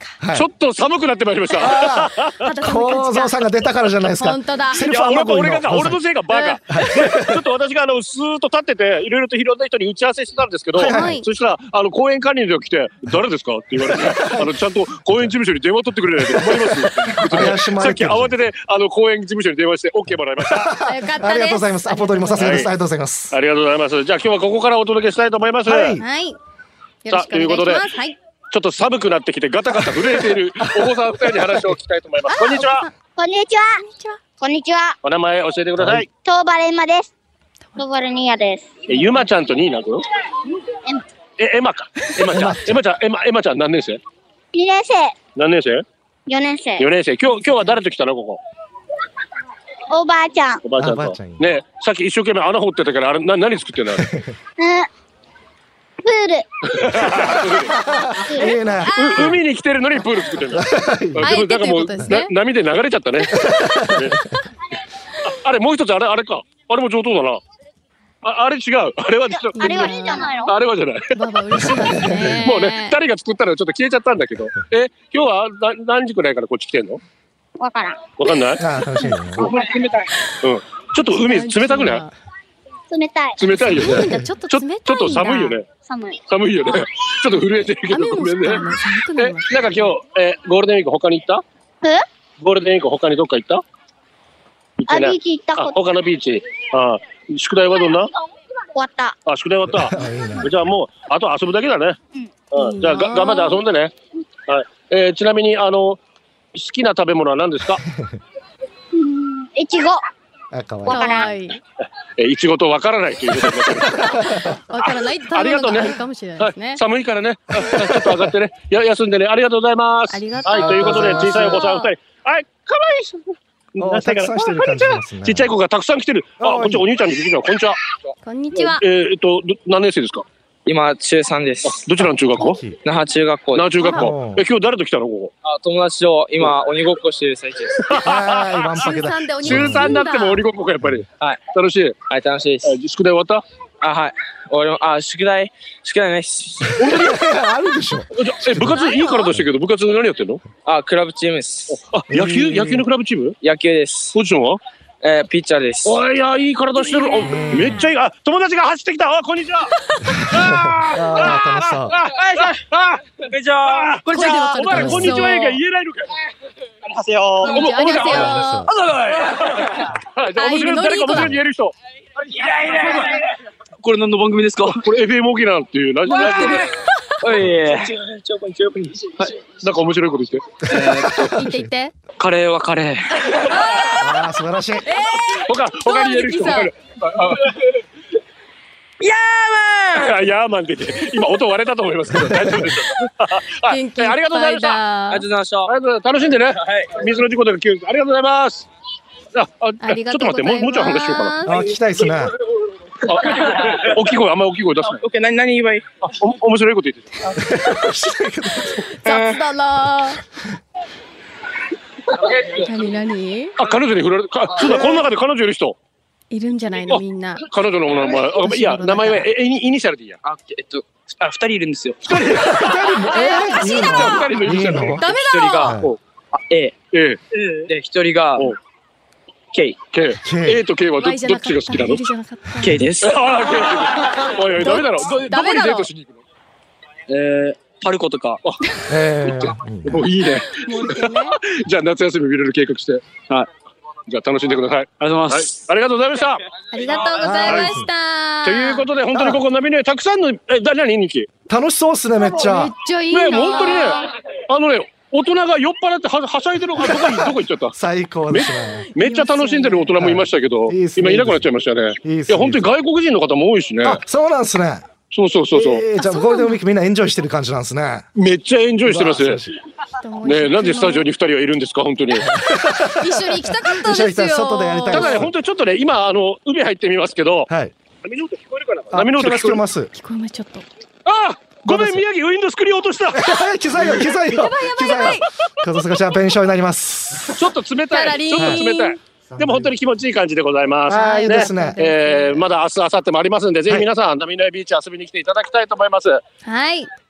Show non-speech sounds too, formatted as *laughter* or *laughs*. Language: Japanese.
ちょっと寒くなってまいりました。肌寒い構感じ造がさんが出たからじゃないですか。本当だセいルフやア俺マがゴイ俺のがさ俺のせいかバカ、ちょっと私があのスーッと立ってていろいろといろんな人に打ち合わせしてたんですけど、はいはいそしたらあの公園管理の人が来て「誰ですか?」っ *laughs* て言われてあのちゃんと公園事務所に電話取ってくれないと困りますよ怪しまさっれてきる慌ててあの公園事務所に電話して OK もらいましたあよかったです。ありがとうございます。アポ取りもさせてください。あはりがとうございます。ありがとうございますじゃあ今日はここからお届けしたいと思います、はいはい。よさろあしくお願いしというまことす。はい。ちょっと寒くなってきてガタガタ震えているお子さん二人に話を聞きたいと思いますこんにちはこんにちは。こんにちは。お名前教えてください、はいトーバレンマです。トーバレニアです。えゆまちゃんとニーナ君えエマかエマちゃんエマちゃんエマエマちゃん何年生2年生、何年生4年生、四年生今日今日は誰と来たのここおばあちゃん。おばあちゃんあばあちゃとんよねさっき一生懸命穴掘ってたからあれな何作ってん *laughs* のあうれん。プール。ええな。う海に来てるのにプール作って *laughs* んだあえてなんかもということですなね波で流れちゃっ *laughs* たねねああれもう一つあれあれかあれも上等だなああれ違うあれは実はあれはいいんじゃないのあれはじゃない。ばば嬉しいですねもうね、二人が作ったのはちょっと消えちゃったんだけど。え、今日はな何時くらいからこっち来てんのわからん。わかんないああ、楽しみだね。うん。ちょっと海冷たくな冷たい。い冷たいよなんね。かちょっとちょ冷たいんだ。ちょっと寒いよ。ね。寒い。寒いよね。 *laughs* ちょっと震えてるけど雨もご降っめたんねら。ね寒くなえ、りなんかます今日、え、ゴールデンウィーク他に行ったえゴールデンウィーク他にどっか行った行ってあなビいーチ行ったあこ、と。他のビーチ。あ宿題はどんな終わった。あ、宿題終わっ *laughs* あいいねた。じゃあもう、あと遊ぶだけだね。うんうん。じゃあ、いいがな頑張って遊んでね。はい。えーちなみに、あの、好きな食べ物は *laughs* 何ですかうーん、いちご。あ、かかわいい。わいい。えーいちごとわからないということで。わからないって食べ物があるかもしれないですねはい、。寒いからね、 *laughs* あちょっと上がってね、や休んでね、ありがとうございます。ありがとうはい、ということで、ありがと小さいうおご子ざさいんま二す人、はい、かわいい人。お何歳からたくさんしてる感じですねあこんにちはちっちゃい子がたくさん来てる。ああ、こっちお兄ちゃんに聞いてた。こんにちは。こんにちは。えーえっと、ど何年生ですか。今、中3です。どちらの中学校。那覇中学校でな中学あ校ら。え、今日誰と来たの、ここ。あ友達と今、鬼ごっこしてる最中 *laughs* です。はい、ワンパ中クだ。三でお兄中三になっても、鬼ごっこか、やっぱり。はい。楽しい。はい、楽しいです。え宿題終わった。あ、はい。俺も、あ、宿題、宿題ないっす。あるでしょ。えじゃえ、部活、いいから出したけど、部活何やってんの。あ、クラブチームです。あ、野球、うん野球のクラブチーム。野球です。ポジションは。えーピッチャーです。おいいや、いい体してる。おめっちゃいい。あ、友達が走ってきた。あ、こんにち *laughs* は。ああ、楽しそう。あ、あ、こんにちは。こんにちは。お前らこんにちはやが言えないのか。こんにちはありがとうございまはい、じゃあ面白い誰か面白いに言える人。これ何の番組ですかこれ FM 沖縄っていうラジオラジオでおい、えなんか面白いことして。ーっす。行って行って。とカレーはカレー。ああ、素晴らしい。他他に言える人。どう他 *laughs* にああヤーマンって言って今音割れたと思いますけど大丈夫 *laughs* でしょうかはい元気いえありがっとうござぱいいましただ。ありがとうございました。ありがとうございます楽しんでね、水の事故とか救急ありがとうございますああありちょがとっとうござい待ってますもうもうちょい話しよう *laughs* かなあー聞きたいですね。あ大きい声あんまり大きい声出すないオッケー、何、何言えばいいあお面白いこと言ってる雑だな。なになにあ、彼女に振られか、そうだ、この中で彼女いる人。いるんじゃないのみんな。彼女のお名前、あいや、名前は、え、えイニイニシャルでいいや。あ、オッケーえっと、あ、二人いるんですよ。一おかしいだ二人のイニシャルいいでの。ダメ人だろ。が、あ、A。ええ、で、一人がお、 K。 K。 K A と K はど Y じゃどなっかちっが好た。きなの L じゃなかった。 K です。あー、K。おいおい、ダメだろ。どどダこメにだろデートしに行くえー、パルコとか、えーうんのもういいね。もう一回ね *laughs* じゃあ夏休み見れる計画して。はい。じゃあ楽しんでください。ありがとうござはいいます。。ありがとうございました。ありがとうございました。ということで、本当にここナビね、たくさんの、え、だ、なに、ニキ。楽しそうっすね、めっちめゃっ。ちゃいいな。ね、もう本当にね、あのね、大人が酔っ払っては、はしゃいでる、あ、どこに、どこ行っちゃった。最高ですね。めっちゃ楽しんでる大人もいましたけど、いいっすね今いなくなっちゃいましたね。いいっすねいや、本当に外国人の方も多いしね。あ、そうなんすね。そうそうそうそう、えーじゃあゴールデンウィークみんなエンジョイしてる感じなんですね。めっちゃエンジョイしてますうわー素晴らねしいえ、なんでスタジオに二人はいるんですか、本当に。一緒に行きたかったんですよ。一緒に行きたい外でやりたいただね、本当にちょっとね、今、あの、海入ってみますけど、はい。波の音聞こえるかなあ波の音聞こ聞こええる。ます。聞こえますちょっと。あごめん、宮城、ウィンドスクリーン落とした。はい、機 *laughs* 材よ、機材よ。機材 *laughs* よ。カズスカちゃん、弁償になります。ちょっと冷たタラい。リンちょっと冷たい。でも本当に気持ちいい感じでございます。はいいいですねえーまだ明日、明後日もありますんで、ぜひ皆さん、波のビーチ遊びに来ていただきたいと思います。はい。